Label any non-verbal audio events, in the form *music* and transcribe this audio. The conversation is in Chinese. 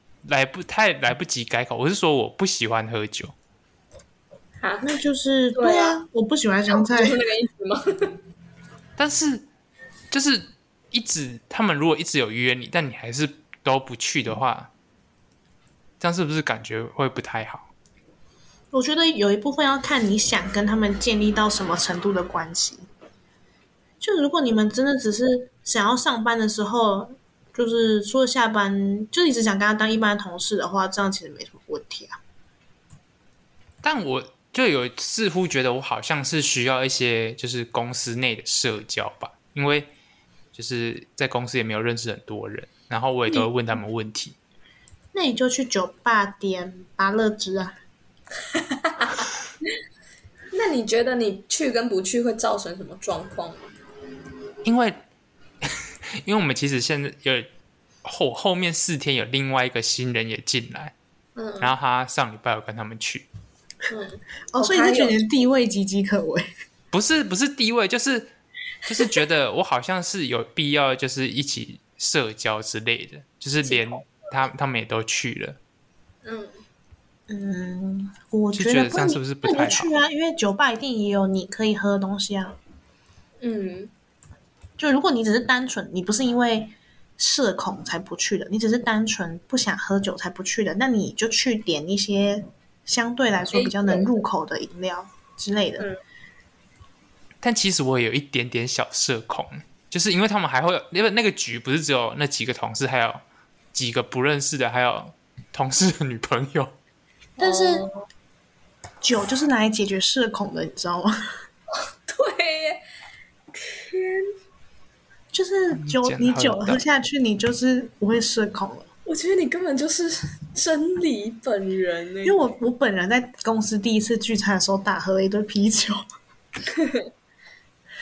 来不太来不及改口。我是说我不喜欢喝酒，啊，那就是对啊对啊，我不喜欢香菜就。是那个意思吗？ *laughs* 但是就是一直他们如果一直有约你，但你还是都不去的话，这样是不是感觉会不太好？我觉得有一部分要看你想跟他们建立到什么程度的关系。就如果你们真的只是想要上班的时候，就是除了下班，就你只想跟他当一般的同事的话，这样其实没什么问题啊。但我就有似乎觉得我好像是需要一些就是公司内的社交吧，因为就是在公司也没有认识很多人，然后我也都会问他们问题。那你就去酒吧点芭乐汁啊。那你觉得你去跟不去会造成什么状况吗？因为 *laughs* 因为我们其实现在有后后面四天有另外一个新人也进来，嗯然后他上礼拜有跟他们去，嗯，哦，所以还你有觉得你的地位岌岌可危。不是不是地位，就是就是觉得我好像是有必要就是一起社交之类的，就是连他他们也都去了，嗯，嗯，我就觉觉得得这样是不是不那你太就去啊，因为酒吧一定也有你可以喝的东西啊。嗯，就如果你只是单纯，你不是因为社恐才不去的，你只是单纯不想喝酒才不去的，那你就去点一些相对来说比较能入口的饮料之类的。嗯但其实我也有一点点小社恐，就是因为他们还会有，因为那个局不是只有那几个同事，还有几个不认识的，还有同事的女朋友。但是哦酒就是拿来解决社恐的，你知道吗？对耶，天，就是酒讲，得你好酒有道理喝下去，你就是不会社恐了。我觉得你根本就是真理本人欸呢因为。我我本人在公司第一次聚餐的时候，大喝了一堆啤酒。